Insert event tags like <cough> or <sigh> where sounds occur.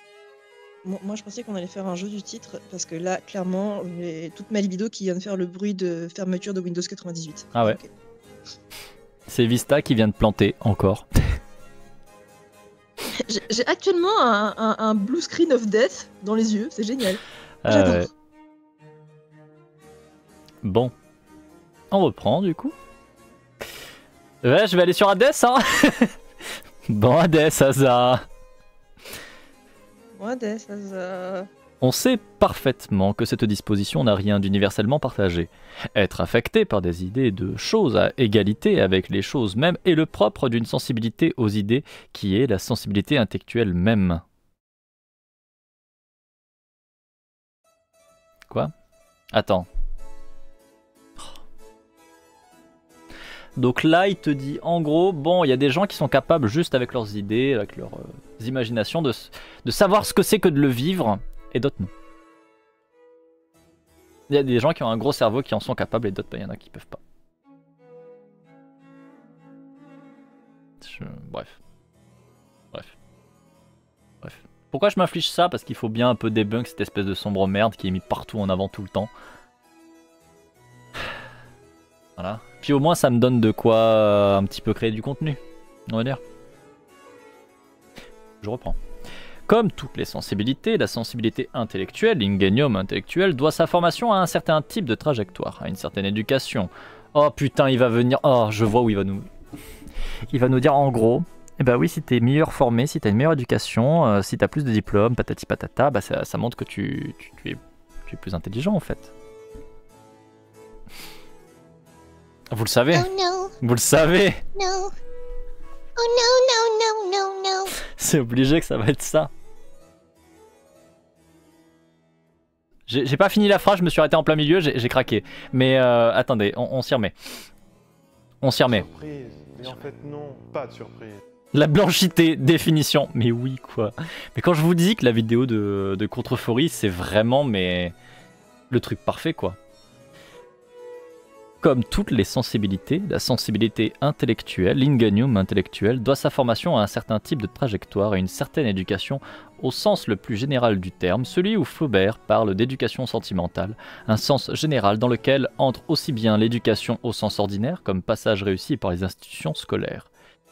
moi je pensais qu'on allait faire un jeu du titre parce que là clairement j'ai toute ma libido qui vient de faire le bruit de fermeture de Windows 98. Ah ouais. C'est Vista qui vient de planter encore. <laughs> J'ai actuellement un, blue screen of death dans les yeux, c'est génial. Euh, bon. On reprend du coup. Ouais, je vais aller sur Hades, hein <laughs> Bon, Hades, Asa Bon, Hades, Asa on sait parfaitement que cette disposition n'a rien d'universellement partagé. Être affecté par des idées de choses à égalité avec les choses mêmes est le propre d'une sensibilité aux idées qui est la sensibilité intellectuelle même. Quoi? Attends. Donc là, il te dit en gros, bon, il y a des gens qui sont capables juste avec leurs idées, avec leurs euh, imaginations, de, savoir ce que c'est que de le vivre, et d'autres non. Il y a des gens qui ont un gros cerveau qui en sont capables, et d'autres, bah, il y en a qui peuvent pas. Bref. Bref. Bref. Pourquoi je m'inflige ça? Parce qu'il faut bien un peu débunk cette espèce de sombre merde qui est mis partout en avant tout le temps. Voilà. Puis au moins ça me donne de quoi euh, un petit peu créer du contenu, on va dire. Je reprends. Comme toutes les sensibilités, la sensibilité intellectuelle, l'ingenium intellectuel, doit sa formation à un certain type de trajectoire, à une certaine éducation. Oh putain, il va venir. Oh, je vois où il va nous. Il va nous dire en gros. Eh ben oui, si t'es mieux formé, si t'as une meilleure éducation, euh, si t'as plus de diplômes, patati patata, bah ça, ça montre que tu, tu, tu es, tu es plus intelligent en fait. Vous le savez, Oh no, vous le savez, no. Oh no. c'est obligé que ça va être ça. J'ai pas fini la phrase, je me suis arrêté en plein milieu, j'ai craqué. Mais euh, attendez, on, on s'y remet. On s'y remet. Surprise. Mais en fait, non, pas de surprise. La blanchité, définition. Mais oui, quoi. Mais quand je vous dis que la vidéo de, de Contreforie, c'est vraiment mais le truc parfait, quoi. Comme toutes les sensibilités, la sensibilité intellectuelle, l'inganium intellectuel, doit sa formation à un certain type de trajectoire et une certaine éducation au sens le plus général du terme, celui où Flaubert parle d'éducation sentimentale, un sens général dans lequel entre aussi bien l'éducation au sens ordinaire comme passage réussi par les institutions scolaires.